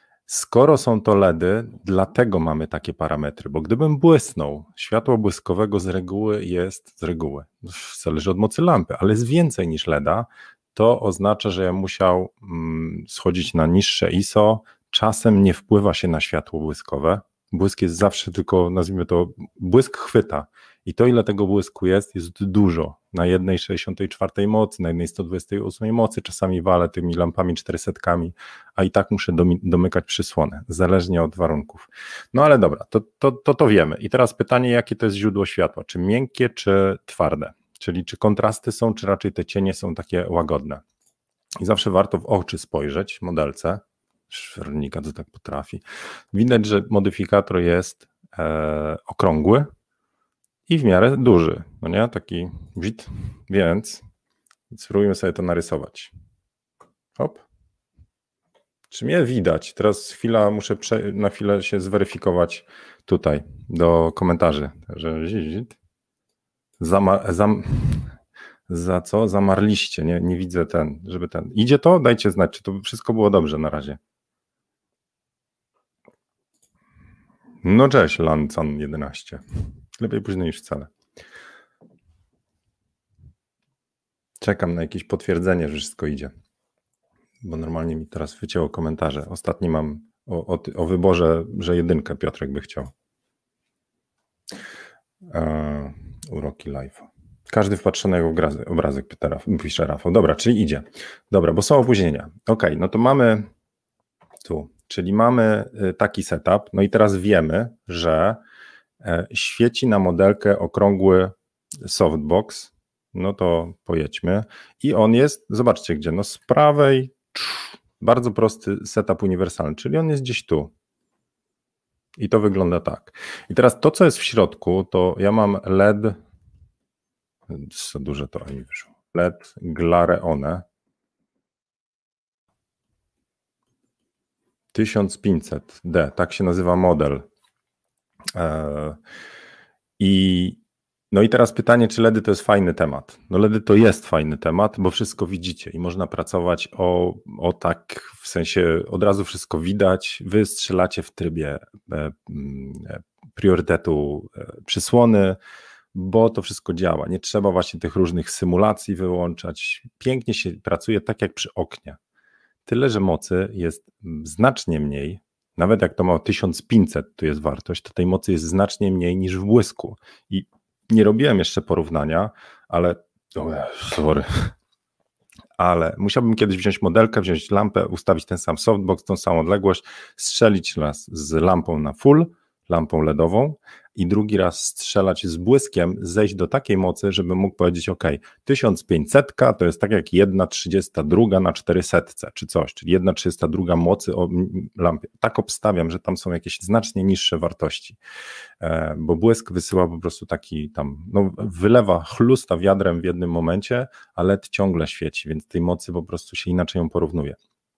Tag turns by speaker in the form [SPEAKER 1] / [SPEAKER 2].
[SPEAKER 1] Skoro są to LEDy, dlatego mamy takie parametry, bo gdybym błysnął, światło błyskowego z reguły jest, z reguły, zależy od mocy lampy, ale jest więcej niż LEDa, to oznacza, że ja musiał mm, schodzić na niższe ISO, czasem nie wpływa się na światło błyskowe. Błysk jest zawsze tylko, nazwijmy to, błysk chwyta. I to, ile tego błysku jest, jest dużo. Na jednej 64 mocy, na jednej 128 mocy, czasami walę tymi lampami 400, a i tak muszę domykać przysłonę, zależnie od warunków. No ale dobra, to, to, to, to wiemy. I teraz pytanie, jakie to jest źródło światła? Czy miękkie, czy twarde? Czyli czy kontrasty są, czy raczej te cienie są takie łagodne? I zawsze warto w oczy spojrzeć modelce, Szwernika to tak potrafi. Widać, że modyfikator jest e, okrągły i w miarę duży, no nie? Taki wid, więc spróbujmy sobie to narysować. Hop. Czy mnie widać? Teraz chwila, muszę na chwilę się zweryfikować tutaj do komentarzy. Także zama, zam, za co? Zamarliście, nie, nie widzę ten, żeby ten. Idzie to? Dajcie znać, czy to wszystko było dobrze na razie. No cześć, Lancan 11. Lepiej późno niż wcale. Czekam na jakieś potwierdzenie, że wszystko idzie. Bo normalnie mi teraz wycięło komentarze. Ostatni mam o, o, o wyborze, że jedynkę Piotrek by chciał. E, uroki live. Każdy wpatrzony obrazek, obrazek Petera, pisze Rafał. Dobra, czyli idzie. Dobra, bo są opóźnienia. Ok, no to mamy tu Czyli mamy y, taki setup, no i teraz wiemy, że e, świeci na modelkę okrągły softbox, no to pojedźmy. I on jest, zobaczcie gdzie, no z prawej, bardzo prosty setup uniwersalny, czyli on jest gdzieś tu. I to wygląda tak. I teraz to, co jest w środku, to ja mam LED, co duże to mi wyszło, LED Glareone, 1500D, tak się nazywa model. E, I no i teraz pytanie, czy LEDy to jest fajny temat? No LEDy to jest fajny temat, bo wszystko widzicie i można pracować o, o tak, w sensie od razu wszystko widać, wy strzelacie w trybie e, mm, priorytetu e, przysłony, bo to wszystko działa. Nie trzeba właśnie tych różnych symulacji wyłączać. Pięknie się pracuje tak jak przy oknie. Tyle, że mocy jest znacznie mniej, nawet jak to ma 1500, tu jest wartość, to tej mocy jest znacznie mniej niż w błysku. I nie robiłem jeszcze porównania, ale. sorry. Ale musiałbym kiedyś wziąć modelkę, wziąć lampę, ustawić ten sam softbox, tą samą odległość, strzelić raz z lampą na full, lampą LEDową, i drugi raz strzelać z błyskiem, zejść do takiej mocy, żeby mógł powiedzieć, ok, 1500 to jest tak jak 1,32 na 400 czy coś, czyli 1,32 mocy o lampie. Tak obstawiam, że tam są jakieś znacznie niższe wartości, e, bo błysk wysyła po prostu taki tam, no wylewa chlusta wiadrem w jednym momencie, a LED ciągle świeci, więc tej mocy po prostu się inaczej ją porównuje.